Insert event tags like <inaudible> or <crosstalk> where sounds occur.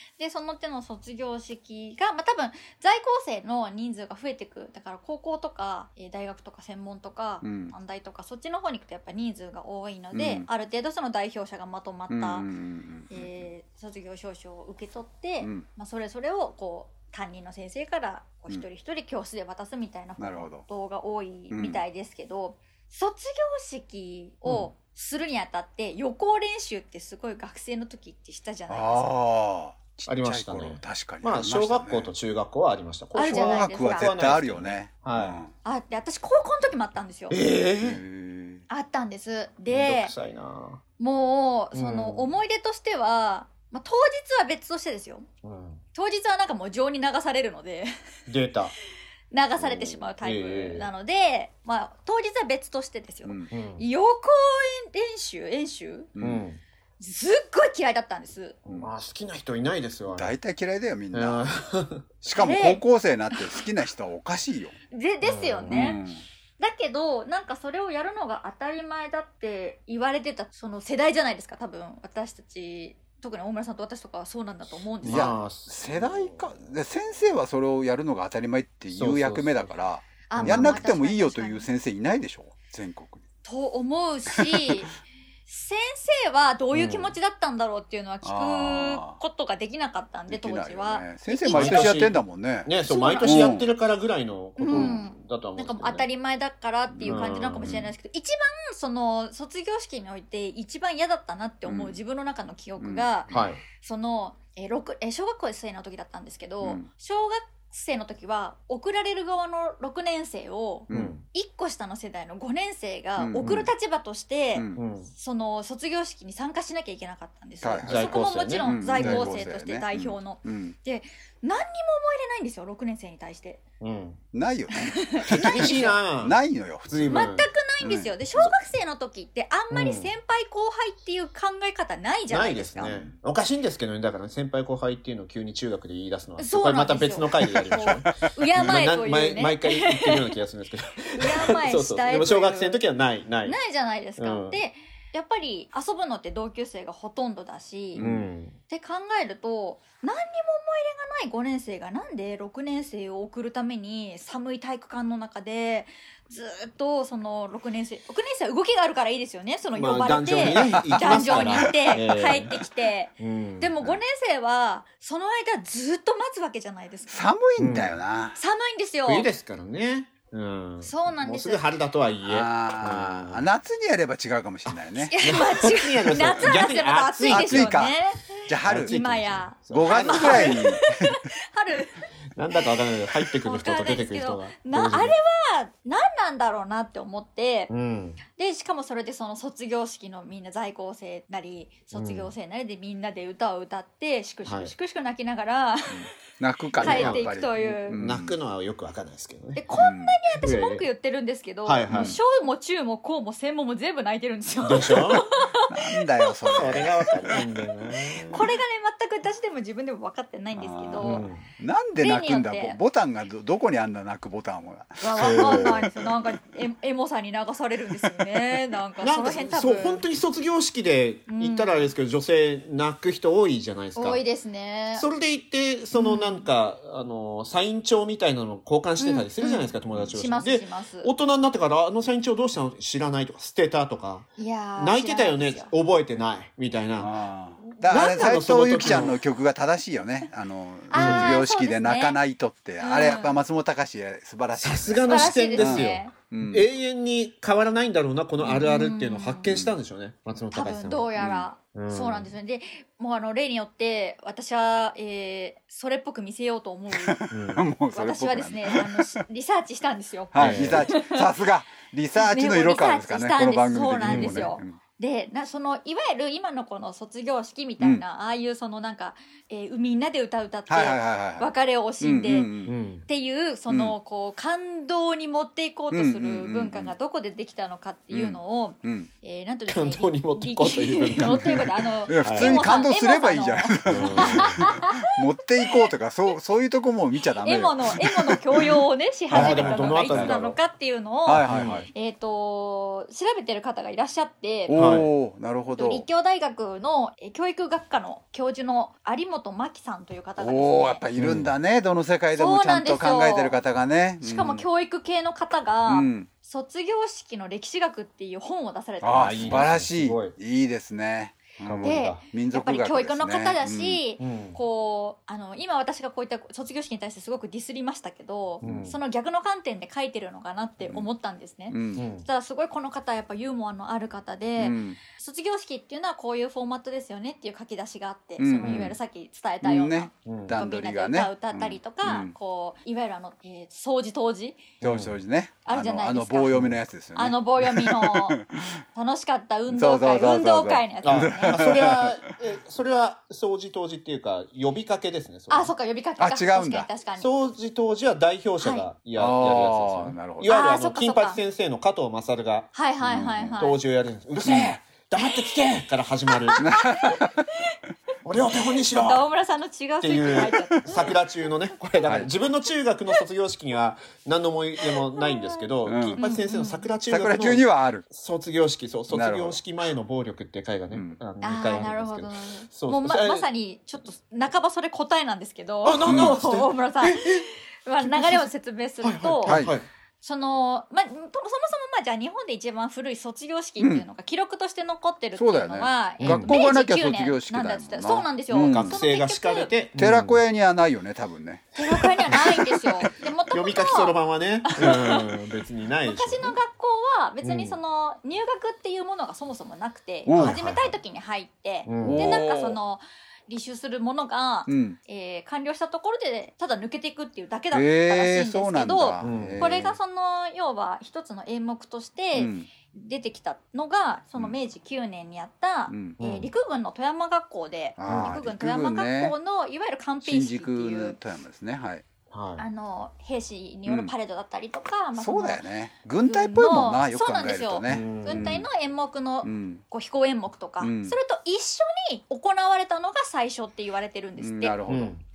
でその手の卒業式が、まあ、多分在校生の人数が増えてくだから高校とか、えー大学とか専門とか、うん短大とかそっちの方に行くとやっぱ人数が多いので、うんある程度その代表者がまとまった、うんうんえー卒業証書を受け取って、うんうんまあ、それそれをこう担任の先生からこううん一人一人教室で渡すみたいななるほどことが多いみたいですけど、卒業式うんをするにあたって予行練習ってすごい学生の時ってしたじゃないですか。ああ、ちっちゃい頃ありましたね確かにりまあましたね。小学校と中学校はありました。あるじゃない小です学か校は絶対あるよね。はあって私高校の時もあったんですよ。うん。へえーあったんです。え。めんでどく、さいな。もうそうんの思い出としては、まあ、当日は別としてですよ。うん。当日はなんかもう情に流されるので <laughs> データ。流されてしまうタイプなので、まあ当日は別としてですよ。うんうん。予行演習演習う。うんん。すっごい嫌いだったんです。まあ好きな人いないですよ。あれ大体嫌いだよみんうな。んしかも高校生になって好きな人はおかしいよ。でですようね。んだけどなんかそれをやるのが当たり前だって言われてたその世代じゃないですか多分私たち特に大村さんと私とかはそうなんだと思うんでいすよ。やまあ世代かで先生はそれをやるのが当たり前っていう役目だからあやんなくてもいいよとい。まあまあ確う先生かに確かにいないでしょ全国に。と思うし <laughs> 先生はどういう気持ちだったんだろうっていうのは聞くことができなかったんで、でき当ない時よは。ね。先生毎年やってんだもんね。ね、そう、そうなん毎年やってるからぐらいのことうんだとは思うんなでんすけかど、ねもう当たり前だからっていう感じなのかもしれないですけど、一番その卒業式において一番嫌だったなって思うんう自分の中の記憶が、はい。その、えー六えー小学生の時だったんですけど、うん小学生の時は送られる側の6年生をうん1個下の世代の5年生うがんうん送る立場として、うんうん。その卒業式に参加しなきゃいけなかったんですよ、はいはいそこももちろん在在校校生ね生として代表の、うん何にも思えれないんですよ6年生に対して <laughs> うん。ないよね。厳しいな。ないのよ普通随に。分。全くないんですよ、で小学生の時ってあんまり先輩後輩っていう考え方ないじゃなないいでですすか、ね。おかしいんですけどね、だからね先輩後輩っていうのを急に中学で言い出すのは、そそうこなはんまたで別すよの回でやりましょう。 <laughs> 敬えなという毎ね <laughs> 毎回言ってるような気がするんです <laughs> けど。敬えそうそう。したいでも小学生のという時はない、ない。ないじゃないですか、うんでやっぱり遊ぶのって同級生がほとんどだし、うっん。て考えると何にも思い入れがない5年生がなんで6年生を送るために寒い体育館の中でずーっとその6年生6年生は動きがあるからいいですよねその呼ばれて、行きま壇すから上に行ってええ帰ってきて。うんでも5年生はその間ずっと待つわけじゃないですか寒いんだよな。寒いんですよ冬ですからね。うん。そうなんですもうすぐ春だとはいえ。あうあん夏にやれば違うかもしれないねい。や <laughs> まあ違う夏は夏でまた暑いですよ暑いかねじゃあ春暑い5今や月ぐらいに春なんだかわからないけど入ってくる人と出てくる人がわかんないですけどなあれはは何なんだろうなって思ってうんでしかもそれでその卒業式のみんな在校生なり卒業生なりでみんなで歌を歌ってしくしはくいしくしく泣きながら泣くか帰らやっっていぱくり。といううん泣くのはよくわかんないですけどでねこんななに私文句言ってるんですけどはいはいもう小も中も高も専門も全部泣いてるんですよ。でしょになんだよ <laughs> そそれれ。がわかんないんだよなこれがね全く私でも自分でも分かってないんですけど、あうんなんで泣くんだ例によってボボタンがどどこにあんだ泣くボタンは。分かんないんですよなんかエエモさに流されるんですよ <laughs> ねなんかなそんのか辺多そう本分当に卒業式で行ったらあれですけど女性泣く人多いじゃないですか多いですねそれで行ってそのなんかあのサイン帳みたいなのを交換してたりするじゃないですか友達しまをすしでます大人になってからあのサイン帳どうしたの知らないとか捨てたとかいやー泣いてたよね知らないです覚えてないみたいなあーだからあなれんな斉のその藤時の由貴ちゃんの曲が正しいよね。あのあ卒ー業式で泣かないとって、そうですねあれうんやっぱ松本隆素晴らしい。さすがの視点です素晴らしいよねうん永遠に変わらないんだろうなこのあるあるっていうのを発見したんでしょうね、松本多隆さ分んどはうやら、うんそうなんですよねでもうあの例によって私は、えーそれっぽく見せようと思うう <laughs> んもうそれっぽ私くなはるですねあのしリサーチしたんですよはえい、えリサーチ。さすが、リサーチの色感ですかね、ねもうリサーチしたんですこの番組そうなん的でにすもよね。でなそのいわゆる今のこの卒業式みたいな、ああいうそのなんか、えーみんなで歌歌って、はいはいはいはい。別れを惜しんで、うんっうんうんていうその、こう感動に持っていこうとすうんうんうんるうん文化がどこでできたのかっていうのを、うんえーなんとです感ね動に持っていこうという文化持っていこうとあのいや普通に感動すればいいじゃん。持っていこうとか、そう、そういうとこも見ちゃダメエモよ。のエモの教養をねし始めたのがあーでもいつどのあたりだろうなのかっていうのを、はいはいはい。えっ、と調べてる方がいらっしゃっておおー、なるほど。立教大学のえー教育学科の教授の有本真紀さんという方がですおお、やっねぱいるんだね、どの世界でもちゃんと考えてる方がね。しかも日教育系の方が、うん、卒業式の歴史学っていう本を出されてあまあ、いすい素ね晴らしすごいい。いいですね。うんで民やっ族学ぱりですね。教育の方だし、うんこうあの今私がこういった卒業式に対してすごくディスりましたけど、うんその逆の観点で書いてるのかなって思ったんですね。うん、うんうんただすごいこの方はやっぱユーモアのある方で、うん卒業式っていうのはこういうフォーマットですよねっていう書き出しがあって、うんそのいわゆるさっき伝えたような、ねうん段み取んなりでがね歌を歌ったりとか、うんこういわゆるあの、えー掃除当時そうそうね。あるじゃないあでのすか棒読みのやつですよね。あの棒読みの楽しかった運そ動うそうそうそう会そう運動会のやつあですね。それはえそれは掃除当時っていうか呼びかけですねそれあ、そっか呼びかけか。あ違うんだ確かに確かに。掃除当時は代表者がや,、はいやるやつですよねあーなるほどいわゆるあーあそっのかそ金っか八先生の加藤勝がはいはいはいは <laughs> い。当時をやるんです、うるせえ黙って聞けから始まる俺を手本にしろ大村さんの違うスイッっチていが入っちゃうった。桜中のねこれだかはいら自分の中学の卒業式には何の思い出もないんですけどうん金八先生の桜中学桜中にのはある。卒業式そう卒なるほど業式前の暴力っていう回がねうんあのあ二回あ、あなるるんですほけどど。そうもうまそれまさにちょっと半ばそれ答えなんですけど、あなんだそう <laughs> 大村さん、 <laughs> まあ、流れを説明すると、はいはいそのまあとそもそもまあじゃあ日本で一番古い卒業式っていうのが記録として残ってるっていうのそうは、よねえっと学校がなきゃ明治9年卒業式だよななんだっつってそうなんですよ。うんその学生が敷かれて寺子屋屋にはないよね、多分ね。結局寺子屋にはないんですよ。でもと読もみと書きそろばんはねうん別にないでしょ昔の学校は別にその入学っていうものがそもそもなくて、うん始めたい時に入って、うんでなんかその履修するものが、うん。えー完了したところでただ抜けていくっていうだけだったらしえいんでー、すそうなけんど、だ。うんへーこれがその要は一つの演目としうてん出てきたのが、その明治9年にあった、うんえー陸軍の富山学校であー陸軍富山学校のいわゆる官兵新式っ宿ていうの富山ですね。はい。はいあの兵士によるパレードだったりとか、まあそうだよのね。軍隊っぽいもんな、軍よのく考えるとそうね。なんですよ軍隊の演目のうん。こう飛行演目とか、うんそれと一緒に行われたのが最初って言われてるんですって。なるうほど。んで